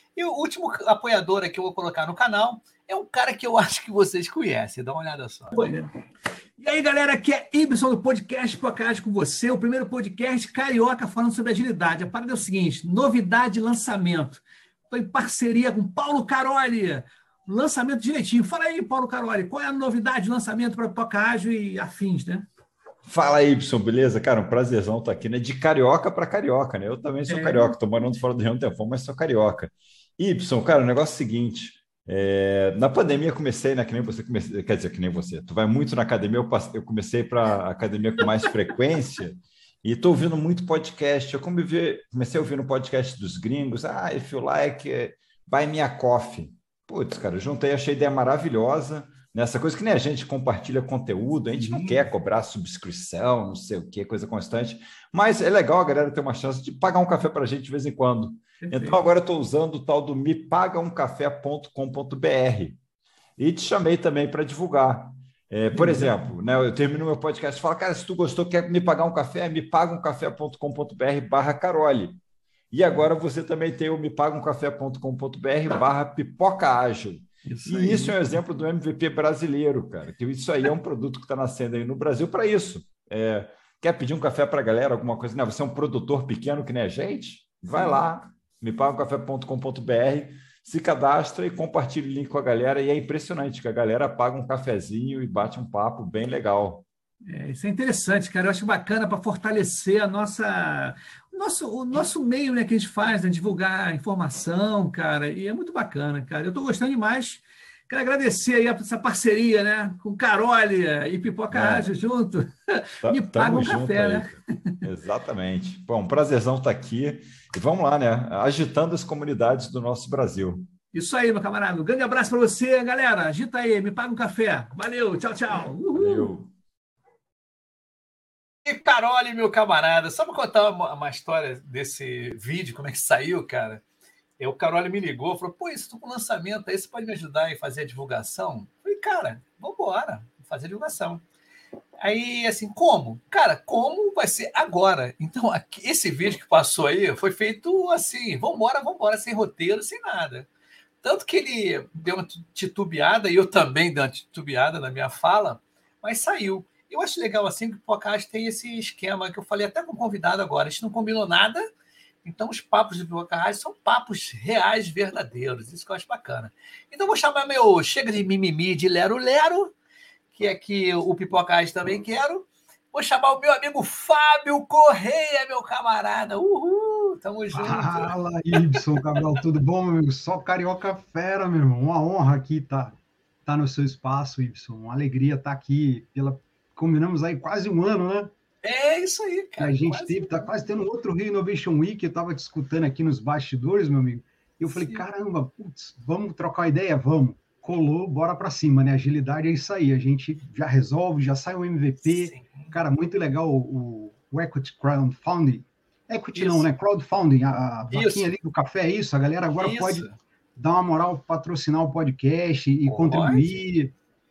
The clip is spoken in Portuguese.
E o último apoiador aqui que eu vou colocar no canal é um cara que eu acho que vocês conhecem, dá uma olhada só. E aí, galera, aqui é Ibson do podcast Podcast com você, o primeiro podcast carioca falando sobre agilidade. A parada é o seguinte: novidade de lançamento. Estou em parceria com Paulo Caroli. Lançamento direitinho. Fala aí, Paulo Caroli, qual é a novidade de lançamento para Podcast e afins, né? Fala aí, Y, beleza? Cara, um prazerzão estar aqui, né? De carioca para carioca, né? Eu também sou é. carioca, tô morando fora do Rio um tempão, mas sou carioca. Y, cara, o negócio é o seguinte: é, na pandemia comecei, né? Que nem você comecei, quer dizer, que nem você. Tu vai muito na academia, eu, passei, eu comecei para academia com mais frequência e estou ouvindo muito podcast. Eu comecei, comecei a ouvir no podcast dos gringos. Ah, if you like, buy me a coffee. Putz, cara, juntei, achei a ideia maravilhosa nessa coisa que nem a gente compartilha conteúdo, a gente uhum. não quer cobrar subscrição, não sei o que, coisa constante, mas é legal a galera ter uma chance de pagar um café para a gente de vez em quando. Perfeito. Então agora eu estou usando o tal do mepagaumcafé.com.br e te chamei também para divulgar. É, por exemplo, né, eu termino meu podcast e falo, cara, se tu gostou, quer me pagar um café, me paga um café.com.br barra Carole. E agora você também tem o me paga um café.com.br barra pipoca ágil. Isso e isso é um exemplo do MVP brasileiro, cara. Que isso aí é um produto que está nascendo aí no Brasil para isso. É, quer pedir um café para a galera, alguma coisa? Não, você é um produtor pequeno que nem a gente? Vai lá, me paga um café.com.br se cadastra e compartilha o link com a galera. E é impressionante que a galera paga um cafezinho e bate um papo bem legal. É, isso é interessante, cara. Eu acho bacana para fortalecer a nossa, nosso, o nosso meio né, que a gente faz, né, divulgar informação, cara. E é muito bacana, cara. Eu estou gostando demais. Quero agradecer aí essa parceria, né? Com Carole e Pipoca é. Ágil junto. Tá, Me paga um café, né? Exatamente. Bom, prazerzão estar tá aqui. E vamos lá, né? Agitando as comunidades do nosso Brasil. Isso aí, meu camarada. Um grande abraço para você, galera. Agita aí, me paga um café. Valeu, tchau, tchau. Uhul. Valeu. E Carole, meu camarada, só para contar uma, uma, história desse vídeo, como é que saiu, cara? Eu, o Carole me ligou, falou: pô, isso estou com lançamento aí, você pode me ajudar em fazer a divulgação? Eu falei, cara, vamos embora, fazer a divulgação. Aí, assim, como? Cara, como vai ser agora? Então, aqui, esse vídeo que passou aí foi feito assim, vambora, vambora, sem roteiro, sem nada. Tanto que ele deu uma titubeada, e eu também dei uma titubeada na minha fala, mas saiu. Eu acho legal assim que o podcast tem esse esquema que eu falei até com o convidado agora. A gente não combinou nada, então os papos do Pipoca são papos reais, verdadeiros. Isso que eu acho bacana. Então vou chamar meu chega de mimimi de Lero Lero que é o Pipocais também quero. Vou chamar o meu amigo Fábio Correia, meu camarada. Uhul, tamo junto. Fala, Y, Cabral, tudo bom, meu amigo? Só carioca fera, meu irmão. Uma honra aqui tá, tá no seu espaço, Y. Uma alegria estar tá aqui. Pela... Combinamos aí quase um ano, né? É isso aí, cara. A gente quase... teve, tá quase tendo outro Rio Innovation Week, eu estava discutindo aqui nos bastidores, meu amigo. E eu falei, Sim. caramba, putz, vamos trocar ideia? Vamos colou, bora para cima, né? Agilidade é isso aí, a gente já resolve, já sai o MVP. Sim. Cara, muito legal o, o Equity Crowdfunding. Equity isso. não, né? Crowdfunding, a, a vaquinha ali do café, é isso. A galera agora isso. pode dar uma moral, patrocinar o podcast e pode. contribuir.